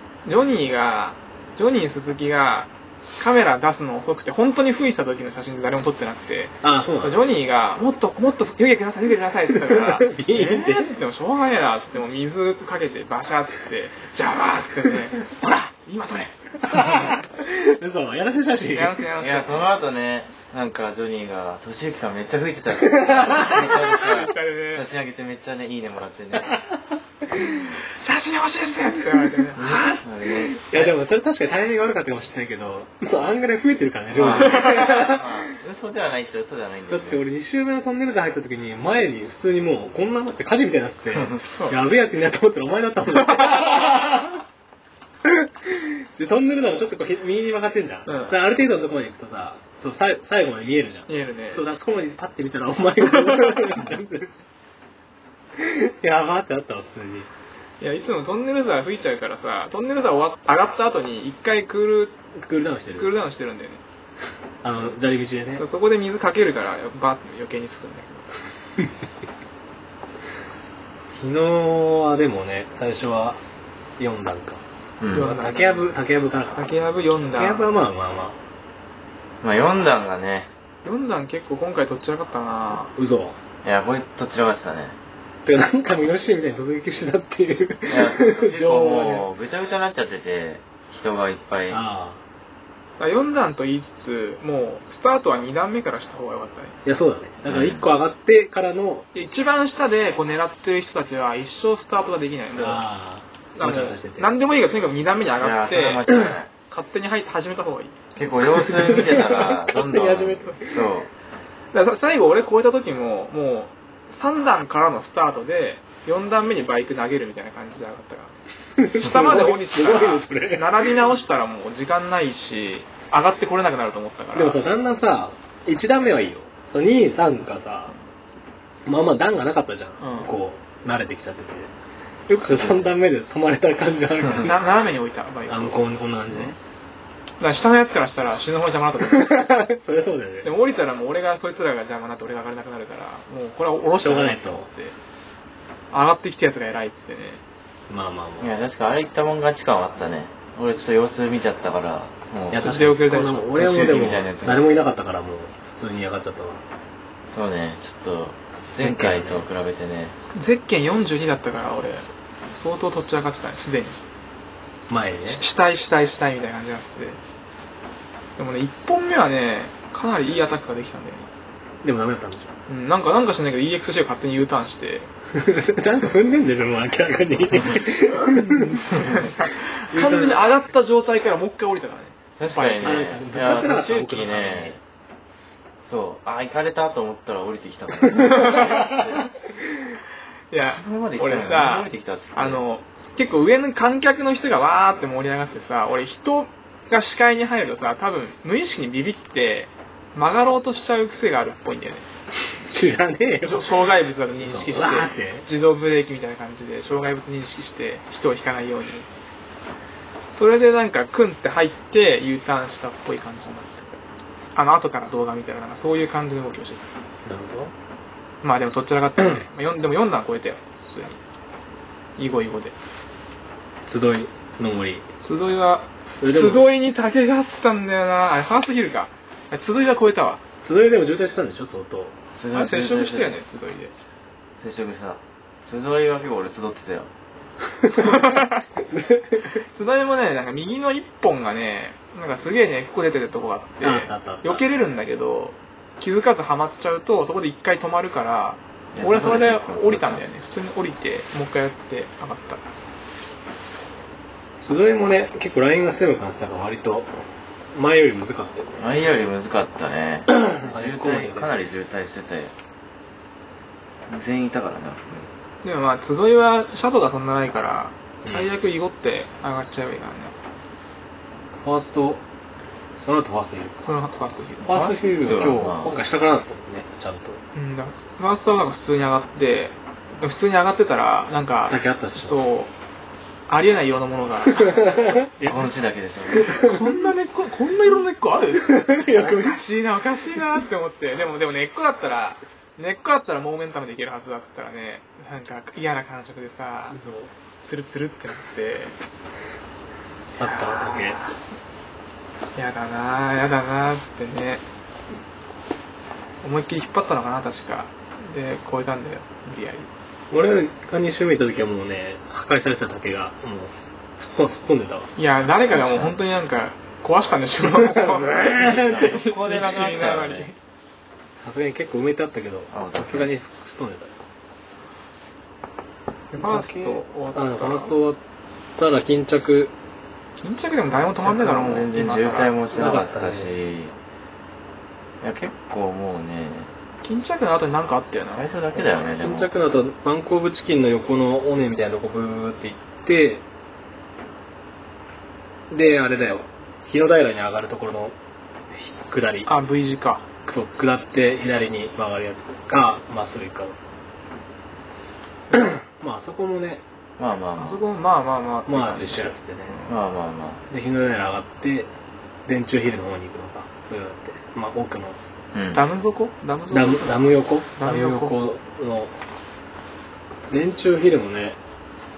ジョニーがジョニー鈴木がカメラ出すの遅くて本当に吹いてた時の写真で誰も撮ってなくてあ、そうジなのョニーが「もっともっと湯気ください湯気ください」って言ったから「え ビーンってーっつってもしょうがねえな」っつってもう水かけてバシャっつって「ジャバー」っつってね「ほら今 撮れ」嘘、やらせ写真。やらせやらいせや、その後ね、なんかジョニーが、としゆきさんめっちゃ吹いてたよ。ネタとか写真あげてめっちゃね、いいねもらってね。写真欲しいっすよって言われてね「はぁあれねいやでもそれ確かにタイミング悪かったかもしれないけど、そうあんぐらい増えてるからね、ま上あ司。 まあ嘘ではないっちゃ嘘ではないんだだよってね。俺2周目のトンネルズ入った時に前に普通にもうこんなのって火事みたいになってて そうやべえやつになったと思ったらお前だったもん ねでトンネルズもちょっとこうへ右に曲がってんじゃん、うんだからある程度のところまで行くとさそうさい最後まで見えるじゃん、見えるねそうだからそこまでパッて見たらお前がやばってなったわ普通にいやいつもトンネルザー吹いちゃうからさトンネルザー終わっ上がった後に一回ククールダウンしてールるクールダウンしてるんだよねあの砂利道でねそこで水かけるからバッと余計に吹くんだけど昨日はでもね最初は4段か、うん四段竹やぶ竹やぶからか竹やぶ4竹やぶは段まあまあまあまあ4段がね、 4段結構今回どっちらかったな嘘いや、こいつどちらかってたね。 てかなんかもうヨッシーみたいに突撃してたっていいや、う結 情構報がもねうぐちゃぐちゃになっちゃってて、人がいっぱい。あまあ4段と言いつつもうスタートは2段目からした方が良かったねいや、そうだね。だから1個上がってからの、で一番下でこう狙ってる人たちは一生スタートができないもうああ、もわうちゃわちゃしてて。何でもいいからとにかく2段目に上がっいてやそれは間違いない勝手に入って始めた方がいい結構様子見て たらどんどん勝手に始めそうただからさ最後俺超えた時ももう3段からのスタートで4段目にバイク投げるみたいな感じで上がったから下まで降りてすごいねそれたら並び直したらもう時間ないし上がってこれなくなると思ったからでもさ、だんだんさ、1段目はいいよ。その2、3がさ、まあまあ段がなかったじゃん。うんこう、慣れてきちゃってて。よくさ、3段目で止まれた感じあるからな斜めに置いたバイクあだの、かこんこんな感じね。ら下のやつからしたら死ぬほど邪魔だと思 うそりゃそうだよね。でも降りたらもう俺がそいつらが邪魔になって俺が上がれなくなるからもうこれは降ろしてと思って上がってきたやつが偉いっつってねまあまあまいあ。や確かああいったもん勝ち感はあったね俺ちょっと様子見ちゃったからもういや、確確かかににそんなもん、俺はもうで途中でもみたいなやつ、誰もいなかったから、もう、普通に上がっちゃったわ。そうねちょっと前回と比べてねゼッケン42だったから俺相当とっちらかってたねすでに前にね。ししたいしたいしたいみたいな感じになっててでもね1本目はねかなりいいアタックができたんだよね、でもダメだったんでしょ。うん、なんかなんかしないけど EXJ を勝手に U ターンして ちゃんと踏んでんでしょ、もう明らかに。 完全に上がった状態からもう一回降りたからね確かにあのねぶいつかやってなかった僕周の期中でねそうあ行かれたと思ったら降りてきたから いやそのままで行った俺のさ初めて来たっつってあの結構上の観客の人がわーって盛り上がってさ俺人が視界に入るとさ多分無意識にビビって曲がろうとしちゃう癖があるっぽいんだよね知らねえよ。障害物だと認識してそうわーって自動ブレーキみたいな感じで障害物認識して人を引かないようにそれでなんかクンって入って U ターンしたっぽい感じになったあの後から動画見たらなんかそういう感じの動きをしてたなるほまあでもどちらかって、ね まあよんでも4段超えたよ普通に囲碁囲碁でど。集いの森。集いはそれでも集いに竹があったんだよなあれファーストヒルかあれ集いは超えたわ集いでも渋滞してたんでしょ、相当。集いあれ接触したよね集いで接触した集いは結構俺集ってたよ 津田もね、なんか右の一本がね、なんかすげえ根っこ出てるとこがあって、あったあったあった避けれるんだけど、気づかずハマっちゃうと、そこで一回止まるからい、や俺はそれでそこで降りたんだよね。普通に降りて、もう一回やって上がった。集いもね、結構ラインが狭くなってたから、割と、前より難かったよね。前より難かったね渋滞かなり渋滞してて全員いたからねあそこにでもまあ、津田はシャドウがそんなないからう、ん最悪囲碁って上がっちゃえばいいからね。ファースト、その後ファーストヒルそのファーストヒファーストヒルはファーストヒルは今まあ日、今回下からだったもんね、ちゃんと。うん、だからファーストはなんか普通に上がって、普通に上がってたら、なんか、竹あったでしょそう、ありえないようなものが。この地だけでしょこんな根っこ、こんな色の根っ こあるよくおかしいな、おかしいなって思って。でも、でも根っこだったら、根っこだったらモーメンタムでいけるはずだっつったらね、なんか嫌な感触でさ、そう。ツルツルってなって。あった、竹。やだなぁ、やだなぁ、つってね。思いっきり引っ張ったのかな、確か。で、超えたんだよ、無理やり。俺が2周目行った時はもうね、破壊されてた竹が、もう、すっとすっ飛んでたわ。いや、誰かがもう本当になんか、壊したんでし ょ。そそこでなくなったよねさすがに結構埋めてあったけどあ、さすがに吹っ飛んでたよ。ファースト終わったあのファースト終わったら巾着、巾着でも誰も止まんないだろ、もう。全然今渋更滞もしなかったなかったしいや結構もうね巾着の後になんかあったよな。最初だけだよねでも巾着の後、バンコーブチキンの横の尾根みたいなとこブーって行って、で、あれだよ、日の平に上がるところのひ下り、あ、V 字か。そう、下って左に曲がるやつか、まっすぐ行くか。 まあ、あそこもね、まあまあまああそこもまあまあまあ。まあ、一緒やつでね。まあまあまで、日の平上がって、電柱ヒルの方に行くのか、こうやって、まあ、奥のあうんダム底ダム底ダムダム横ダム横の電柱ヒルもね